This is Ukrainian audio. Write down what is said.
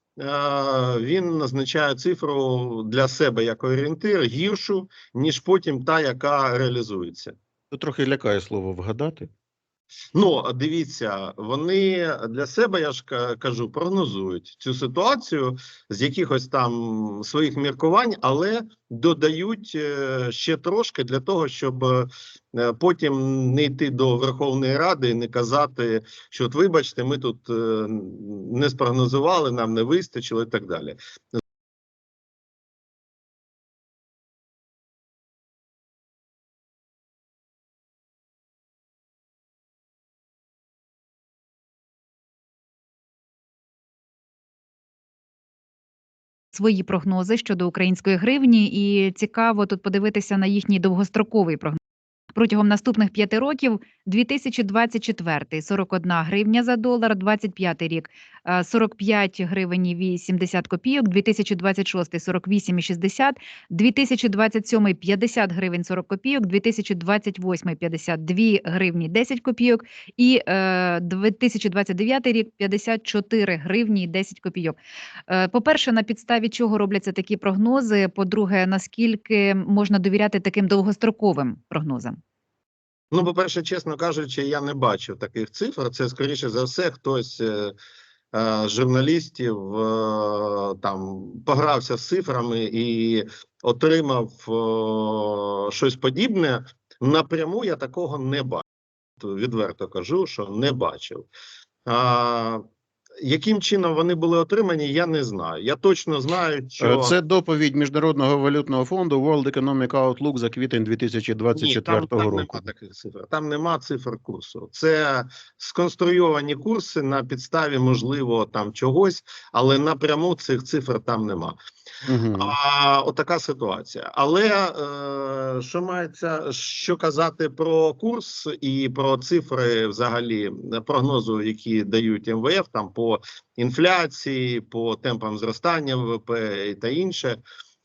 він назначає цифру для себе як орієнтир гіршу, ніж потім та, яка реалізується. Тут трохи лякає слово вгадати. Ну, дивіться, вони для себе, я ж кажу, прогнозують цю ситуацію з якихось там своїх міркувань, але додають е, ще трошки для того, щоб е, потім не йти до Верховної Ради і не казати, що от вибачте, ми тут е, не спрогнозували, нам не вистачило і так далі. Свої прогнози щодо української гривні, і цікаво тут подивитися на їхній довгостроковий прогноз. Протягом наступних п'яти років 2024 – 41 гривня за долар, 25 рік е, 45 гривень і 80 копійок, 2026 – 48,60, 2027 – 50 гривень 40 копійок, 2028 – 52 гривні 10 копійок і е, 2029 рік – 54 гривні і 10 копійок. Е, По-перше, на підставі чого робляться такі прогнози? По-друге, наскільки можна довіряти таким довгостроковим прогнозам? Ну, по-перше, чесно кажучи, я не бачив таких цифр. Це скоріше за все, хтось е, е, журналістів е, там погрався з цифрами і отримав е, щось подібне. Напряму я такого не бачив. Відверто кажу, що не бачив. А, яким чином вони були отримані, я не знаю. Я точно знаю, що Е, Це доповідь Міжнародного валютного фонду World Economic Outlook за квітень Ні, 2024 там, там року. нема таких цифр. Там нема цифр курсу. Це сконструйовані курси на підставі, можливо, там чогось, але напряму цих цифр там нема. Мгм. А отака ситуація. Але е, що мається що казати про курс і про цифри, взагалі, прогнозу, які дають МВФ там по інфляції, по темпам зростання ВВП та інше.